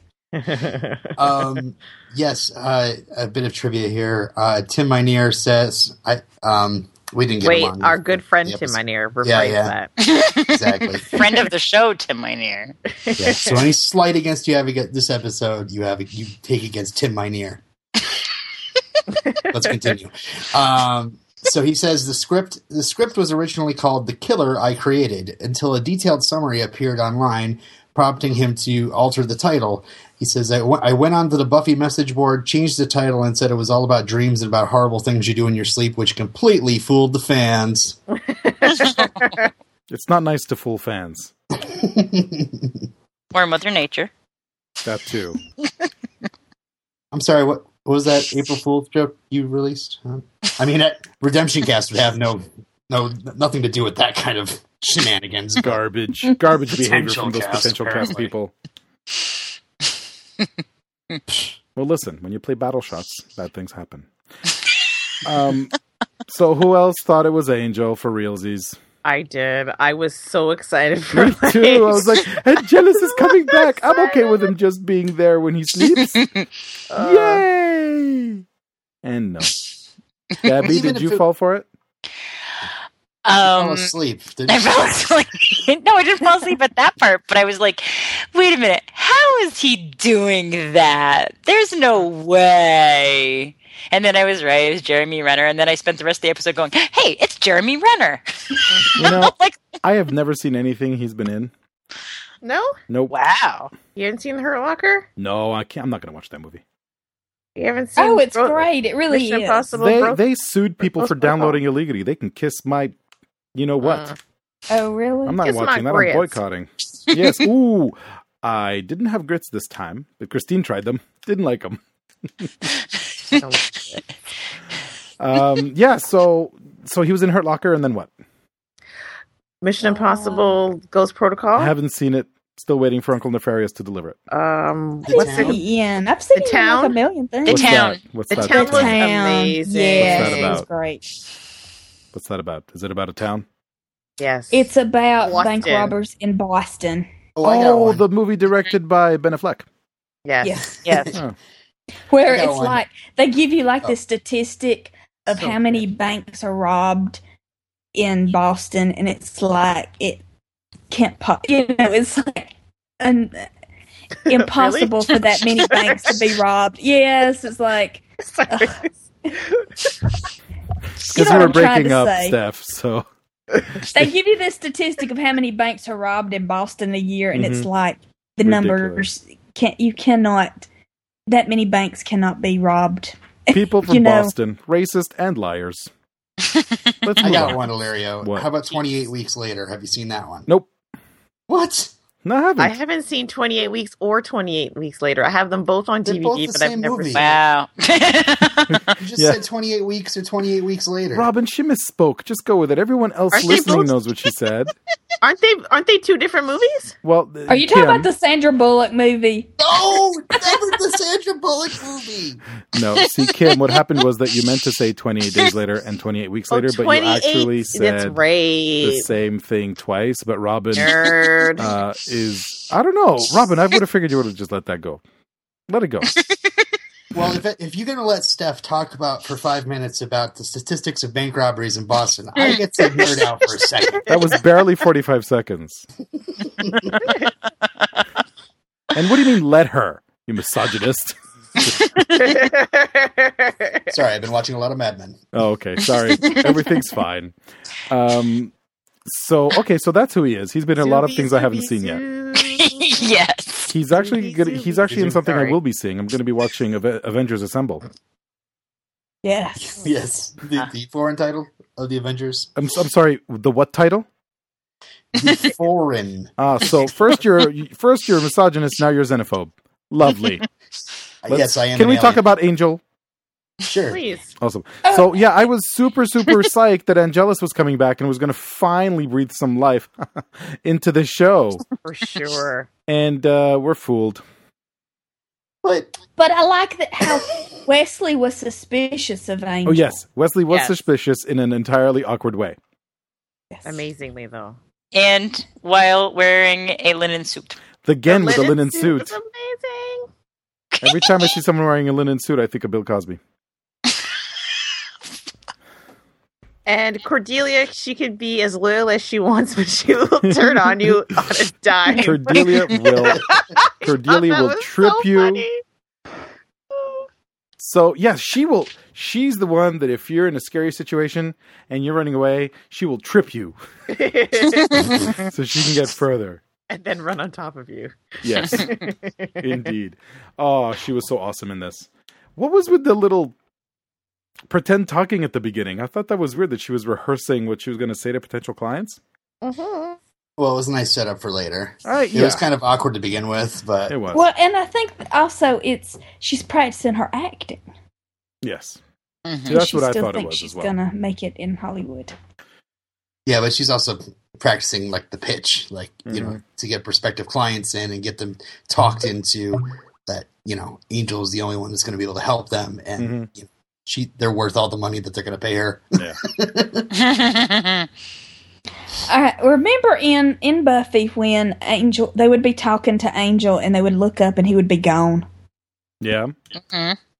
um, yes, uh, a bit of trivia here. Uh, Tim Minear says, "I um, we didn't get Wait, along our with good the friend episode. Tim Minear rephrased Yeah, yeah. that. Exactly. Friend of the show, Tim Minear. Yeah, So any slight against you have against this episode, you have you take against Tim Minear. Let's continue. Um, so he says the script the script was originally called "The Killer I Created" until a detailed summary appeared online, prompting him to alter the title. He says I went- I went onto the Buffy message board, changed the title, and said it was all about dreams and about horrible things you do in your sleep, which completely fooled the fans. It's not nice to fool fans. Or Mother Nature. That too. I'm sorry. What, what was that April Fool's joke you released? Huh? I mean, that Redemption Cast would have no, no, nothing to do with that kind of shenanigans. Garbage. Garbage behavior Potential from those cast, potential cast apparently. people. well, listen, when you play battle shots, bad things happen. Um, so who else thought it was Angel for realsies? I did. I was so excited for Me like- too. I was like, Angelus is coming back. I'm okay with him just being there when he sleeps. Uh, Yay! And no. Gabby, Even did if you it- fall for it? I fell Um, asleep. I Didn't Oh, fell asleep. no, I didn't fall asleep at that part, but I was like, wait a minute, how is he doing that? There's no way. And then I was right, it was Jeremy Renner, and then I spent the rest of the episode going, Hey, it's Jeremy Renner. You know, like, I have never seen anything he's been in. No, Nope. wow. you haven't seen the Hurt Locker. No, I can't. I'm not going to watch that movie. You haven't seen. Oh, it's Bro- great. It really Mission is. Impossible. They Bro- they sued people for Brokeback Mountain. downloading illegally. They can kiss my, you know what? Uh, Oh, really? I'm not Kiss my watching that. I'm grits. boycotting. yes. Ooh, I didn't have grits this time, but Christine tried them. Didn't like them. Um, yeah. So so he was in Hurt Locker, and then what? Mission Impossible Ghost I Protocol. haven't seen it. Still waiting for Uncle Nefarious to deliver it. Um, The what's Town. it? He in. I've seen The him in like town? a million things. The town. That? What's The that? town about? was- amazing. Yeah, What's that it was about? great. What's that about? Is it about a town? Yes, It's about bank Boston. robbers in Boston. Oh, I got one. the movie directed by Ben Affleck. yes. Yes. Oh. Where I got it's one. like they give you like Oh. the statistic of So how many banks are robbed in Boston, and it's like it can't pop. You know, it's like an impossible for that many banks to be robbed. Yes, it's like Sorry. you Because know we what were I'm trying breaking to up, say. Steph. So They give you the statistic of how many banks are robbed in Boston a year, and Mm-hmm. it's like the numbers can't. You cannot. That many banks cannot be robbed. people from You know. Boston, racist and liars. Let's I move got on. one, Ilario. What? How about 28 weeks later? Have you seen that one? Nope. What? No, I haven't. I haven't seen 28 Weeks or 28 Weeks Later. I have them both on They're DVD, both the but I've same never movie. seen Wow. You just Yeah. said 28 weeks or 28 weeks later. Robin, she misspoke. Just go with it. Everyone else Aren't they listening both- knows what she said. Aren't they? Aren't they two different movies? Well, Are you talking Kim- about the Sandra Bullock movie? No, that was the Sandra Bullock movie. No, see, Kim, what happened was that you meant to say 28 days later and 28 weeks later, but you actually Oh, That's said the right. same thing twice. But Robin Nerd. uh, is, I don't know. Robin, I would have figured you would have just let that go. Let it go. Well, if, if you're going to let Steph talk about for five minutes about the statistics of bank robberies in Boston, I get to nerd out for a second. That was barely 45 seconds. and what do you mean, let her, you misogynist? Uh, Sorry, I've been watching a lot of Mad Men. Oh, okay. Sorry. Everything's fine. Um, so, okay, so that's who he is. He's been in a lot of things I haven't seen yet. yet. yes. He's actually Zooey, gonna, he's zooey. actually in something I Sorry. will be seeing. I'm going to be watching Ave- Avengers Assemble. Yes. Yes, the, the foreign title of the Avengers. I'm I'm sorry, the what title? The foreign. Ah, so first you're first you're a misogynist, now you're a xenophobe. Lovely. Let's- yes, I am. Can an we alien. talk about Angel? Sure. Please. Awesome. Oh. So yeah, I was super super psyched that Angelus was coming back and was going to finally breathe some life into the show, For sure. and uh, we're fooled. But But I like that how Wesley was suspicious of Angel. Oh yes, Wesley was Yes. suspicious in an entirely awkward way. Yes. Amazingly, though. And while wearing a linen suit. Again with a linen was suit. Amazing. Every time I see someone wearing a linen suit, I think of Bill Cosby. And Cordelia, she can be as loyal as she wants, but she will turn on you on a dime. Cordelia will Cordelia Oh, That will was trip so you. funny. So yes, she will. She's the one that if you're in a scary situation and you're running away, she will trip you Oh. so she can get further. and then run on top of you. Yes, indeed. Oh, she was so awesome in this. What was with the little pretend talking at the beginning? I thought that was weird that she was rehearsing what she was going to say to potential clients. Mhm. well, it was a nice setup for later. All right, It was kind of awkward to begin with, but it was. Well, and I think also it's she's practicing her acting. Yes, Mhm. See, that's she what I still thought it thinks was she's as well. gonna make it in Hollywood. yeah, but she's also practicing like the pitch, like you know, Mhm. to get prospective clients in and get them talked into that you know, Angel is the only one that's going to be able to help them, and Mhm. you know, she they're worth all the money that they're going to pay her. Mm-hmm. All right. Remember in in Buffy when Angel they would be talking to Angel and they would look up and he would be gone. Yeah.